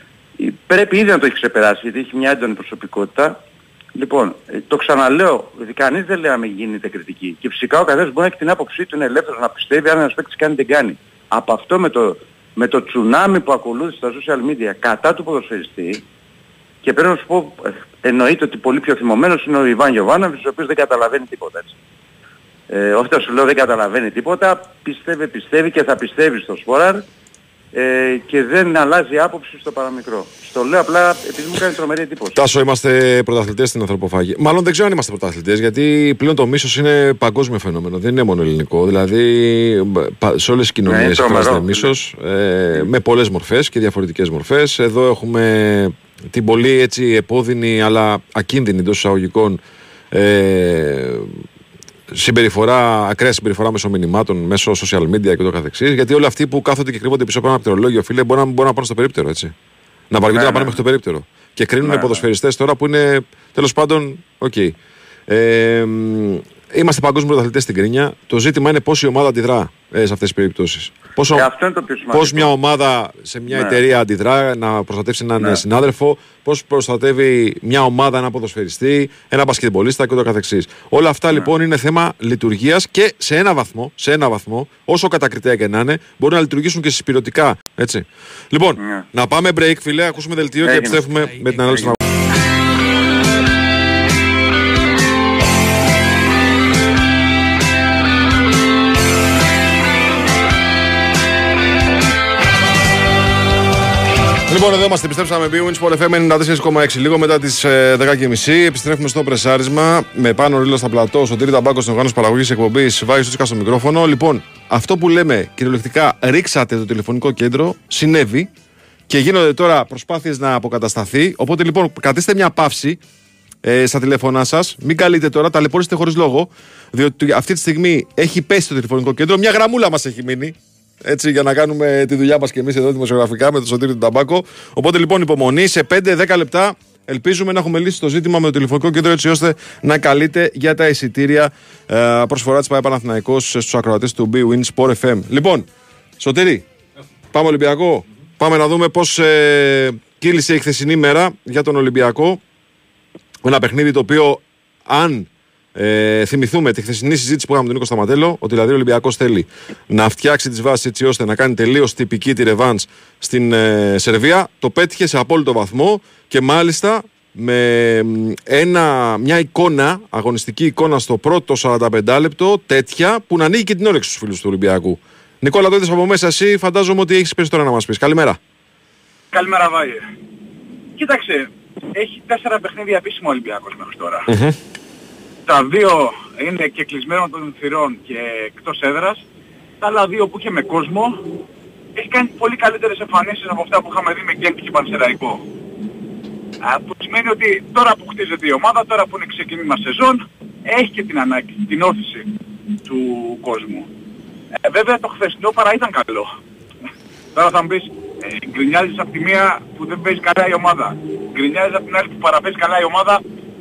ε, πρέπει ήδη να το έχει ξεπεράσει, γιατί έχει μια έντονη προσωπικότητα. Λοιπόν, ε, το ξαναλέω, δηλαδή κανείς δεν λέει να μην γίνεται κριτική. Και φυσικά ο καθένας μπορεί να έχει την άποψή του, είναι ελεύθερος να πιστεύει αν ένας παίκτης κάνει δεν κάνει. Από αυτό με το, με το τσουνάμι που ακολούθησε στα social media κατά του ποδοσφαιριστή, και πρέπει να σου πω, ε, εννοείται ότι πολύ πιο θυμωμένος είναι ο Ιβάν Γιωβάνοβιτς, ο οποίος δεν καταλαβαίνει τίποτα έτσι. Ε, όταν σου λέω δεν καταλαβαίνει τίποτα, πιστεύει, πιστεύει και θα πιστεύει στο Σπόραρ ε, και δεν αλλάζει άποψη στο παραμικρό. Στο λέω απλά επειδή μου κάνει τρομερή εντύπωση. Τάσο, είμαστε πρωταθλητές στην ανθρωποφάγη. Μάλλον δεν ξέρω αν είμαστε πρωταθλητές, γιατί πλέον το μίσος είναι παγκόσμιο φαινόμενο. Δεν είναι μόνο ελληνικό. Δηλαδή, πα- σε όλες τις κοινωνίες Ναι, τρομερό. εκφράζεται μίσος ε, με πολλές μορφές και διαφορετικές μορφές. Εδώ έχουμε την πολύ έτσι επώδυνη αλλά ακίνδυνη εντός εισαγωγικών ε, συμπεριφορά, ακραία συμπεριφορά μέσω μηνυμάτων, μέσω social media και το καθεξής, γιατί όλοι αυτοί που κάθονται και κρύβονται πίσω από ένα πληκτρολόγιο, φίλε, μπορεί να, μπορεί να πάνε στο περίπτερο, έτσι. Να βαριούνται Ναι, να πάνε ναι. μέχρι το περίπτερο. Και κρίνουν Ναι, ναι. ποδοσφαιριστές τώρα που είναι, τέλος πάντων, οκ. Ε, μ, είμαστε παγκόσμιοι πρωταθλητές στην κρίνια. Το ζήτημα είναι πώς η ομάδα αντιδρά ε, σε αυτές τις περιπτώσεις. Πόσο, Ε, αυτό είναι το πιο σημαντικό. πώς μια ομάδα σε μια Ναι. εταιρεία αντιδρά να προστατεύσει έναν Ναι. συνάδελφο, πώς προστατεύει μια ομάδα ένα ποδοσφαιριστή, ένα μπασκετμπολίστα και ούτω καθεξής. Όλα αυτά Ναι. λοιπόν είναι θέμα λειτουργίας και σε ένα βαθμό, σε ένα βαθμό, όσο κατακριτέα και να είναι, μπορούν να λειτουργήσουν και συσπηρωτικά. Έτσι. Λοιπόν, Ναι. να πάμε break, φιλέ, ακούσουμε δελτίο και Έγινε. επιστρέφουμε με την ανάλυση. των Λοιπόν, εδώ είμαστε. Επιστρέψαμε με Wins Sport FM 94,6. Λίγο μετά τις 10.30 επιστρέφουμε στο πρεσάρισμα με πάνω ρίλο στα πλατό. Στον Τρίτα Μπάκο, στην οργάνωση παραγωγής εκπομπής. Βάει Σούτσικα στο μικρόφωνο. Λοιπόν, αυτό που λέμε κυριολεκτικά, ρίξατε το τηλεφωνικό κέντρο, συνέβη και γίνονται τώρα προσπάθειες να αποκατασταθεί. Οπότε λοιπόν, κρατήστε μια παύση ε, στα τηλέφωνά σας. Μην καλείτε τώρα, ταλαιπωρήστε χωρίς λόγο. Διότι αυτή τη στιγμή έχει πέσει το τηλεφωνικό κέντρο. Μια γραμμούλα μας έχει μείνει. Έτσι, για να κάνουμε τη δουλειά μας και εμείς εδώ δημοσιογραφικά με το Σωτήρι του Ταμπάκο. Οπότε λοιπόν, υπομονή σε 5-10 λεπτά. Ελπίζουμε να έχουμε λύσει το ζήτημα με το τηλεφωνικό κέντρο έτσι ώστε να καλείτε για τα εισιτήρια ε, προσφορά της ΠαΕ Παναθηναϊκός στους ακροατές του B-Win Sport FM. Λοιπόν, Σωτήρι, πάμε Ολυμπιακό. Πάμε να δούμε πώς ε, κύλησε η χθεσινή μέρα για τον Ολυμπιακό. Ένα παιχνίδι το οποίο, αν ε, θυμηθούμε τη χθεσινή συζήτηση που είχαμε με τον Νίκο Σταματέλο, ότι δηλαδή ο Ολυμπιακός θέλει να φτιάξει τις βάσεις έτσι ώστε να κάνει τελείως τυπική τη ρεβάν στην ε, Σερβία, το πέτυχε σε απόλυτο βαθμό και μάλιστα με μ, ένα, μια εικόνα, αγωνιστική εικόνα στο πρώτο 45 λεπτό, τέτοια που να ανοίγει και την όρεξη στους φίλους του Ολυμπιακού. Νικόλα, το είδες από μέσα εσύ, φαντάζομαι ότι έχεις περισσότερα να μας πεις. Καλημέρα. Καλημέρα Βάγε. Κοίταξε, έχει τέσσερα παιχνίδια επίσημα ο Ολυμπιακός μέχρι τώρα. Τα δύο είναι και κλεισμένο των θυρών και εκτός έδρας. Τα άλλα δύο που είχε με κόσμο έχει κάνει πολύ καλύτερες εμφανίσεις από αυτά που είχαμε δει με Γκένκ και Πανσεραϊκό. Α, Που σημαίνει ότι τώρα που χτίζεται η ομάδα, τώρα που είναι ξεκίνημα σεζόν, έχει και την ανάγκη, την όθηση του κόσμου. Ε, βέβαια το χθεσινό παρά ήταν καλό. Τώρα θα μου πεις, ε, γκρινιάζεις από τη μία που δεν παίζει καλά η ομάδα. Γκρινιάζεις από την άλλη που παραπέζει καλά η ομάδα.